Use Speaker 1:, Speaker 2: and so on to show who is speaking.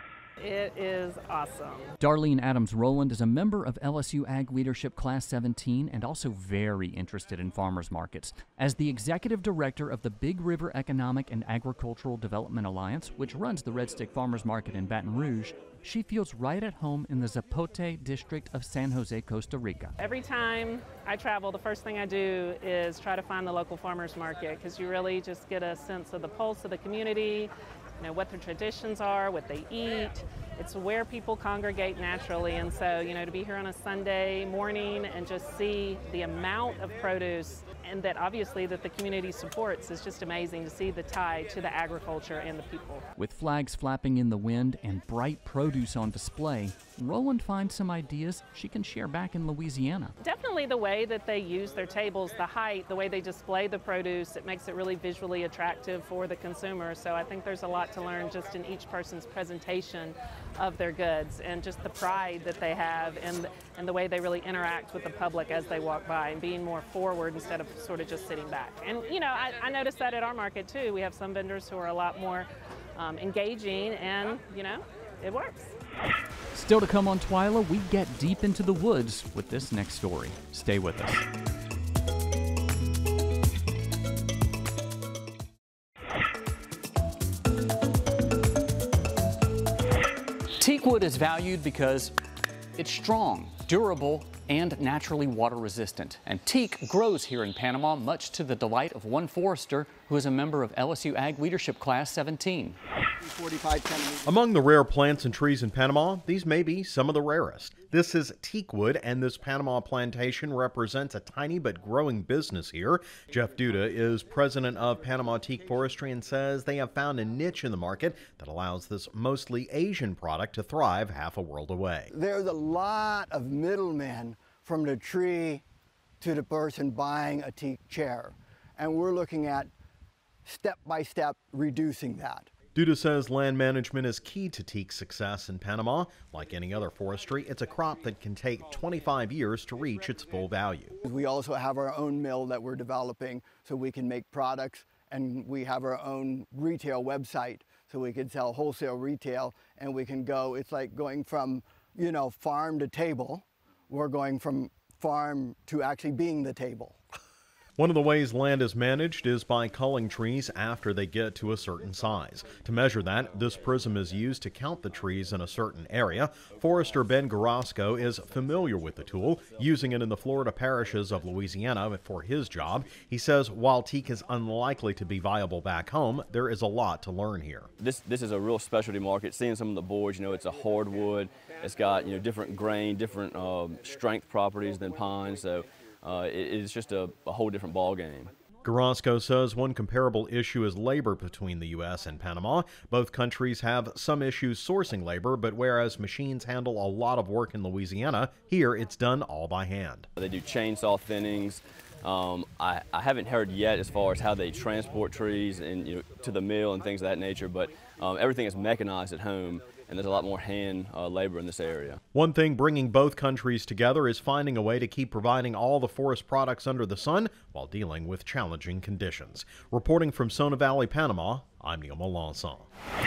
Speaker 1: It is awesome.
Speaker 2: Darlene Adams Rowland is a member of LSU Ag Leadership Class 17 and also very interested in farmers markets. As the executive director of the Big River Economic and Agricultural Development Alliance, which runs the Red Stick Farmers Market in Baton Rouge, she feels right at home in the Zapote district of San Jose, Costa Rica.
Speaker 1: Every time I travel, the first thing I do is try to find the local farmers market because you really just get a sense of the pulse of the community you know, what their traditions are, what they eat. It's where people congregate naturally. And so, you know, to be here on a Sunday morning and just see the amount of produce and that obviously that the community supports is just amazing to see the tie to the agriculture and the people.
Speaker 2: With flags flapping in the wind and bright produce on display, Rowland finds some ideas she can share back in Louisiana.
Speaker 1: Definitely the way that they use their tables, the height, the way they display the produce, it makes it really visually attractive for the consumer. So I think there's a lot to learn just in each person's presentation of their goods and just the pride that they have and, and the way they really interact with the public as they walk by and being more forward instead of sort of just sitting back. And you know, I, I noticed that at our market too. We have some vendors who are a lot more um, engaging and, you know, it works.
Speaker 2: Still to come on TWILA, we get deep into the woods with this next story. Stay with us. Teak wood is valued because it's strong, durable, and naturally water resistant. And teak grows here in Panama, much to the delight of one forester who is a member of LSU Ag Leadership Class 17.
Speaker 3: Among the rare plants and trees in Panama, these may be some of the rarest. This is teak wood, and this Panama plantation represents a tiny but growing business here. Jeff Duda is president of Panama Teak Forestry and says they have found a niche in the market that allows this mostly Asian product to thrive half a world away.
Speaker 4: There's a lot of middlemen from the tree to the person buying a teak chair, and we're looking at step by step reducing that.
Speaker 3: Duda says land management is key to teak's success in Panama. Like any other forestry, it's a crop that can take 25 years to reach its full value.
Speaker 4: We also have our own mill that we're developing so we can make products, and we have our own retail website so we can sell wholesale retail, and we can go, it's like going from, you know, farm to table. We're going from farm to actually being the table.
Speaker 3: One of the ways land is managed is by culling trees after they get to a certain size. To measure that, this prism is used to count the trees in a certain area. Forester Ben Garasco is familiar with the tool, using it in the Florida parishes of Louisiana for his job. He says while teak is unlikely to be viable back home, there is a lot to learn here.
Speaker 5: This, this is a real specialty market. Seeing some of the boards, you know, it's a hardwood. It's got, you know, different grain, different um, strength properties than pine. So uh, it, it's just a, a whole different ball game.
Speaker 3: Garasco says one comparable issue is labor between the U.S. and Panama. Both countries have some issues sourcing labor, but whereas machines handle a lot of work in Louisiana, here it's done all by hand.
Speaker 5: They do chainsaw thinnings. Um, I, I, haven't heard yet as far as how they transport trees and you know, to the mill and things of that nature, but um, everything is mechanized at home and there's a lot more hand uh, labor in this area.
Speaker 3: One thing bringing both countries together is finding a way to keep providing all the forest products under the sun while dealing with challenging conditions. Reporting from Sona Valley, Panama, I'm Neil Melancon.